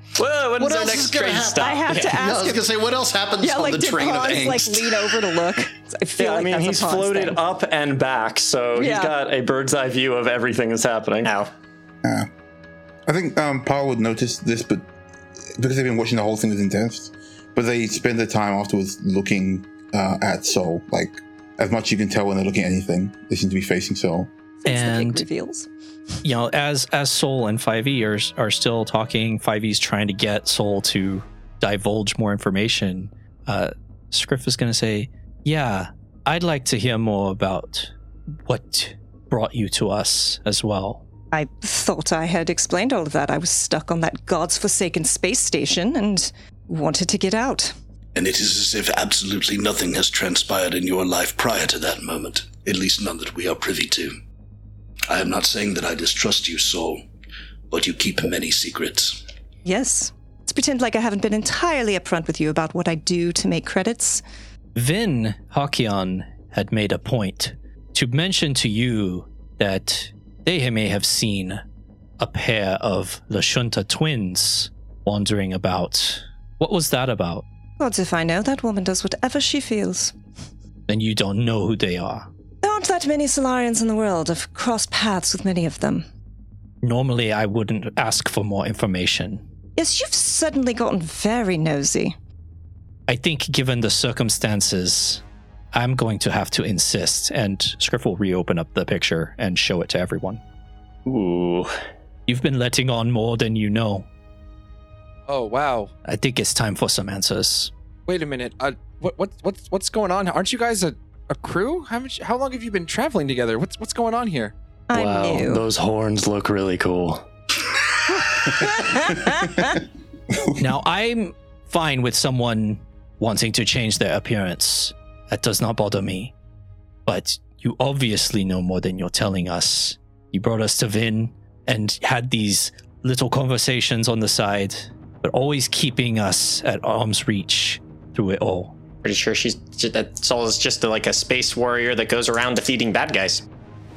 Well, when's What our else is next gonna train happen? stop? I have to No, I ask was if- gonna say, what else happens yeah, on like the did train of Pons angst? like lean over to look? I feel Yeah, like I mean, that's he's a Pons floated thing. up and back, so he's Yeah. got a bird's eye view of everything that's happening. Ow. I think um, Paul would notice this, but because they've been watching the whole thing with intense, but they spend their time afterwards looking uh, at Soul. Like, as much you can tell when they're looking at anything, they seem to be facing Soul. Since the and- big reveals. You know, as as Soul and 5e are are still talking, 5e's trying to get Soul to divulge more information. Uh Scriff is going to say, "Yeah, I'd like to hear more about what brought you to us as well." I thought I had explained all of that. I was stuck on that God's forsaken space station and wanted to get out. And it is as if absolutely nothing has transpired in your life prior to that moment, at least none that we are privy to. I am not saying that I distrust you, Soul, but you keep many secrets. Yes. Let's pretend like I haven't been entirely upfront with you about what I do to make credits. Vin Hakion had made a point to mention to you that they may have seen a pair of Lashunta twins wandering about. What was that about? Gods if I know, that woman does whatever she feels. Then you don't know who they are. There aren't that many Solarians in the world. I've crossed paths with many of them. Normally, I wouldn't ask for more information. Yes, you've suddenly gotten very nosy. I think, given the circumstances, I'm going to have to insist. And Scriff will reopen up the picture and show it to everyone. Ooh. You've been letting on more than you know. Oh wow. I think it's time for some answers. Wait a minute. Uh, what what what's what's going on? Aren't you guys a, a crew? How much? How long have you been traveling together? What's what's going on here? I wow, knew. those horns look really cool. Now, I'm fine with someone wanting to change their appearance. That does not bother me. But you obviously know more than you're telling us. You brought us to Vin and had these little conversations on the side. They're always keeping us at arm's reach through it all. Pretty sure she's that Soul is just like a space warrior that goes around defeating bad guys.